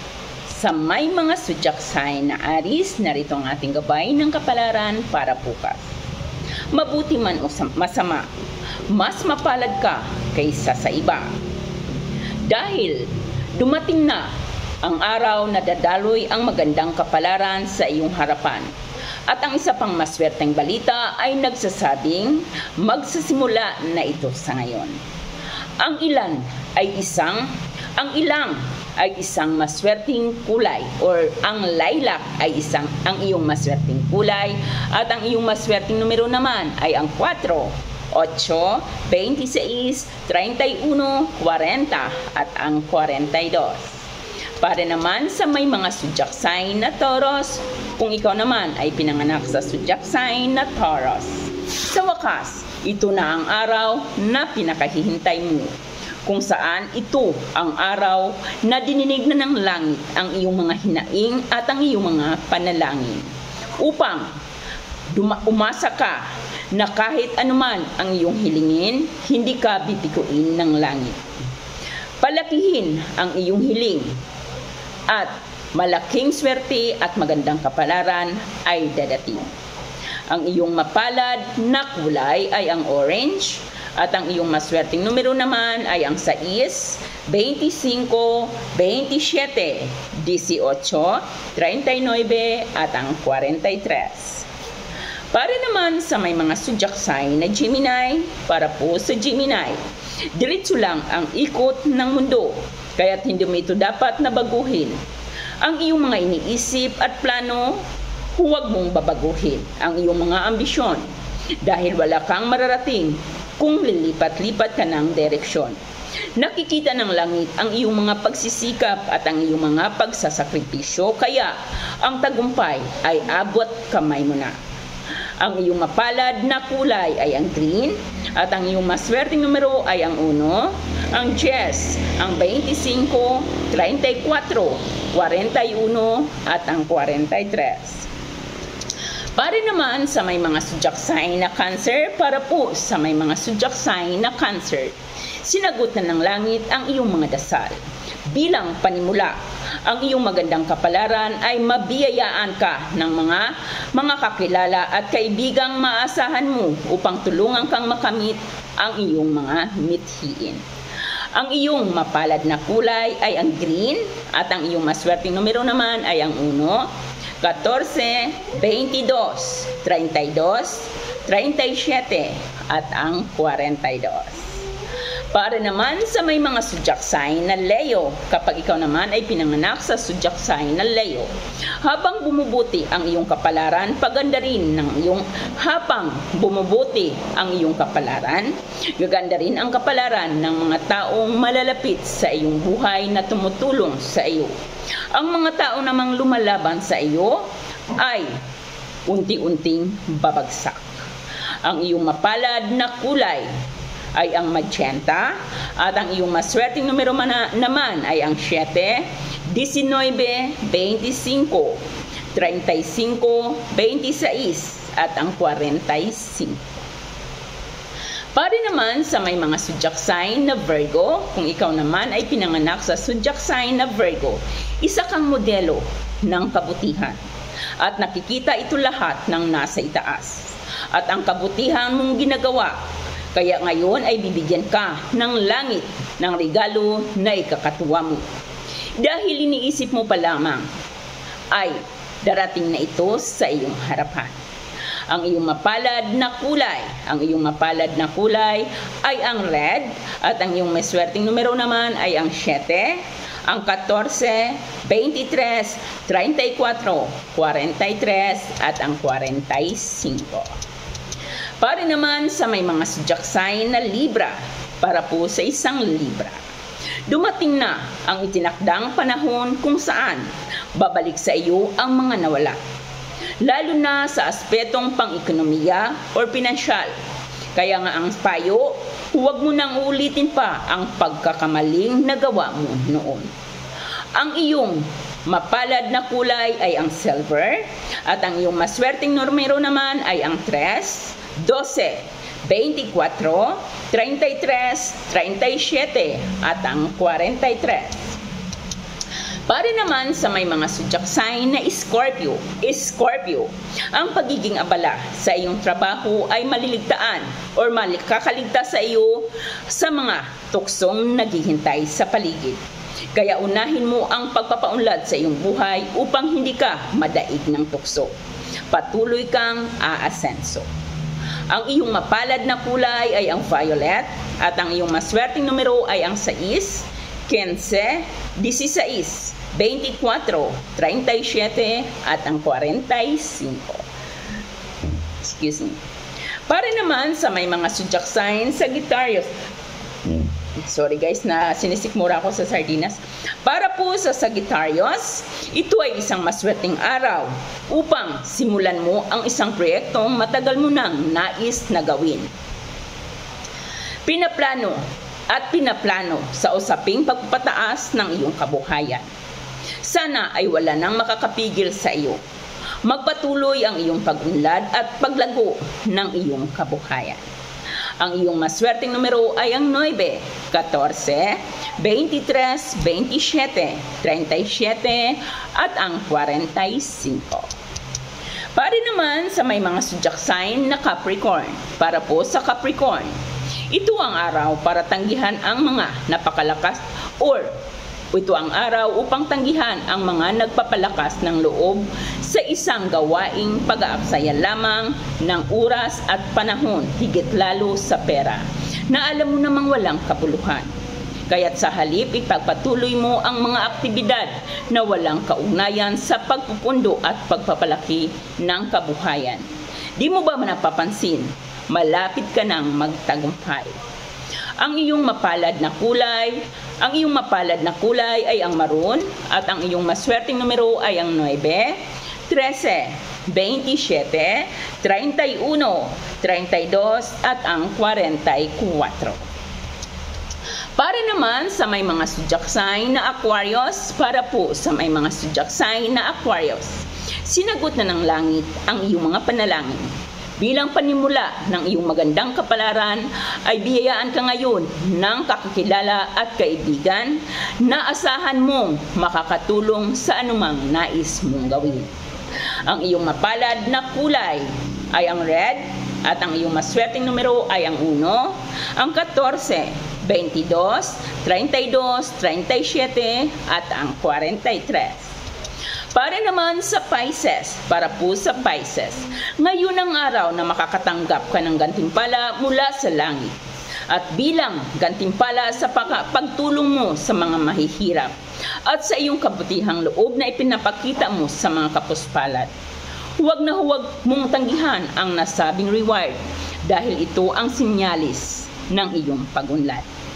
sa may mga sudyak sign na aris, narito ang ating gabay ng kapalaran para bukas. Mabuti man o masama, mas mapalad ka kaysa sa iba. Dahil dumating na ang araw na dadaloy ang magandang kapalaran sa iyong harapan at ang isa pang maswerteng balita ay nagsasabing magsasimula na ito sa ngayon. Ang ilan ay isang, ang ilang ay isang maswerteng kulay or ang lilac ay isang ang iyong maswerteng kulay at ang iyong maswerteng numero naman ay ang 4, 8, 26, 31, 40 at ang 42. Para naman sa may mga zodiac sign na Taurus, kung ikaw naman ay pinanganak sa zodiac sign na Taurus. Sa wakas, ito na ang araw na pinakahihintay mo kung saan ito ang araw na dininig na ng langit ang iyong mga hinaing at ang iyong mga panalangin upang umasa ka na kahit anuman ang iyong hilingin, hindi ka bibiguin ng langit. Palakihin ang iyong hiling at malaking swerte at magandang kapalaran ay dadating. Ang iyong mapalad na kulay ay ang orange at ang iyong maswerteng numero naman ay ang 6, 25, 27, 18, 39 at ang 43. Para naman sa may mga sign na Gemini, para po sa Gemini, diretso lang ang ikot ng mundo Kaya't hindi mo ito dapat na baguhin. Ang iyong mga iniisip at plano, huwag mong babaguhin ang iyong mga ambisyon dahil wala kang mararating kung lilipat-lipat ka ng direksyon. Nakikita ng langit ang iyong mga pagsisikap at ang iyong mga pagsasakripisyo, kaya ang tagumpay ay abot kamay mo na. Ang iyong mapalad na kulay ay ang green at ang iyong maswerteng numero ay ang 1, ang 10, ang 25, 34, 41 at ang 43. Para naman sa may mga sudyak sign na cancer, para po sa may mga sudyak sign na cancer, sinagot na ng langit ang iyong mga dasal. Bilang panimula ang iyong magandang kapalaran ay mabiyayaan ka ng mga mga kakilala at kaibigang maasahan mo upang tulungan kang makamit ang iyong mga mithiin. Ang iyong mapalad na kulay ay ang green at ang iyong maswerteng numero naman ay ang 1, 14, 22, 32, 37 at ang 42. Para naman sa may mga zodiac sign na Leo, kapag ikaw naman ay pinanganak sa zodiac sign na Leo, habang bumubuti ang iyong kapalaran, paganda rin ng iyong habang bumubuti ang iyong kapalaran, gaganda rin ang kapalaran ng mga taong malalapit sa iyong buhay na tumutulong sa iyo. Ang mga tao namang lumalaban sa iyo ay unti-unting babagsak. Ang iyong mapalad na kulay ay ang magenta at ang iyong maswerteng numero mana, naman ay ang 7, 19, 25, 35, 26 at ang 45. Para naman sa may mga zodiac sign na Virgo, kung ikaw naman ay pinanganak sa zodiac sign na Virgo, isa kang modelo ng kabutihan. At nakikita ito lahat ng nasa itaas. At ang kabutihan mong ginagawa kaya ngayon ay bibigyan ka ng langit ng regalo na ikakatuwa mo. Dahil iniisip mo pa lamang ay darating na ito sa iyong harapan. Ang iyong mapalad na kulay, ang iyong mapalad na kulay ay ang red at ang iyong meswerteng numero naman ay ang 7, ang 14, 23, 34, 43 at ang 45. Para naman sa may mga sign na Libra, para po sa isang Libra. Dumating na ang itinakdang panahon kung saan babalik sa iyo ang mga nawala. Lalo na sa aspetong pang-ekonomiya or pinansyal. Kaya nga ang payo, huwag mo nang ulitin pa ang pagkakamaling nagawa mo noon. Ang iyong mapalad na kulay ay ang silver at ang iyong maswerteng numero naman ay ang 3, 12, 24, 33, 37 at ang 43. Para naman sa may mga zodiac sign na Scorpio, Scorpio, ang pagiging abala sa iyong trabaho ay maliligtaan or makakaligtas sa iyo sa mga tuksong naghihintay sa paligid. Kaya unahin mo ang pagpapaunlad sa iyong buhay upang hindi ka madaig ng tukso. Patuloy kang aasenso. Ang iyong mapalad na kulay ay ang violet at ang iyong maswerteng numero ay ang 6, 15, 16, 24, 37 at ang 45. Excuse me. Para naman sa may mga zodiac sign Sagittarius. Sorry guys na sinisikmura ako sa sardinas. Para po sa Sagittarius, ito ay isang maswerteng araw upang simulan mo ang isang proyektong matagal mo nang nais na gawin. Pinaplano at pinaplano sa usaping pagpapataas ng iyong kabuhayan. Sana ay wala nang makakapigil sa iyo. Magpatuloy ang iyong pagunlad at paglago ng iyong kabuhayan. Ang iyong maswerteng numero ay ang 9, 14, 23, 27, 37 at ang 45. Para naman sa may mga zodiac sign na Capricorn, para po sa Capricorn, ito ang araw para tanggihan ang mga napakalakas or ito ang araw upang tanggihan ang mga nagpapalakas ng loob sa isang gawaing pag-aaksaya lamang ng oras at panahon higit lalo sa pera na alam mo namang walang kapuluhan. Kaya't sa halip ipagpatuloy mo ang mga aktibidad na walang kaugnayan sa pagpupundo at pagpapalaki ng kabuhayan. Di mo ba napapansin? Malapit ka nang magtagumpay. Ang iyong mapalad na kulay, ang iyong mapalad na kulay ay ang maroon at ang iyong maswerteng numero ay ang 9, 13, 27, 31, 32 at ang 44. Para naman sa may mga zodiac sign na Aquarius, para po sa may mga zodiac sign na Aquarius, sinagot na ng langit ang iyong mga panalangin Bilang panimula ng iyong magandang kapalaran, ay biyayaan ka ngayon ng kakakilala at kaibigan na asahan mong makakatulong sa anumang nais mong gawin. Ang iyong mapalad na kulay ay ang red at ang iyong maswerteng numero ay ang 1, ang 14, 22, 32, 37 at ang 43. Para naman sa Pisces, para po sa Pisces, ngayon ang araw na makakatanggap ka ng gantimpala mula sa langit. At bilang gantimpala sa pagtulong mo sa mga mahihirap at sa iyong kabutihang loob na ipinapakita mo sa mga kapuspalad. Huwag na huwag mong tanggihan ang nasabing reward dahil ito ang sinyalis ng iyong pagunlad.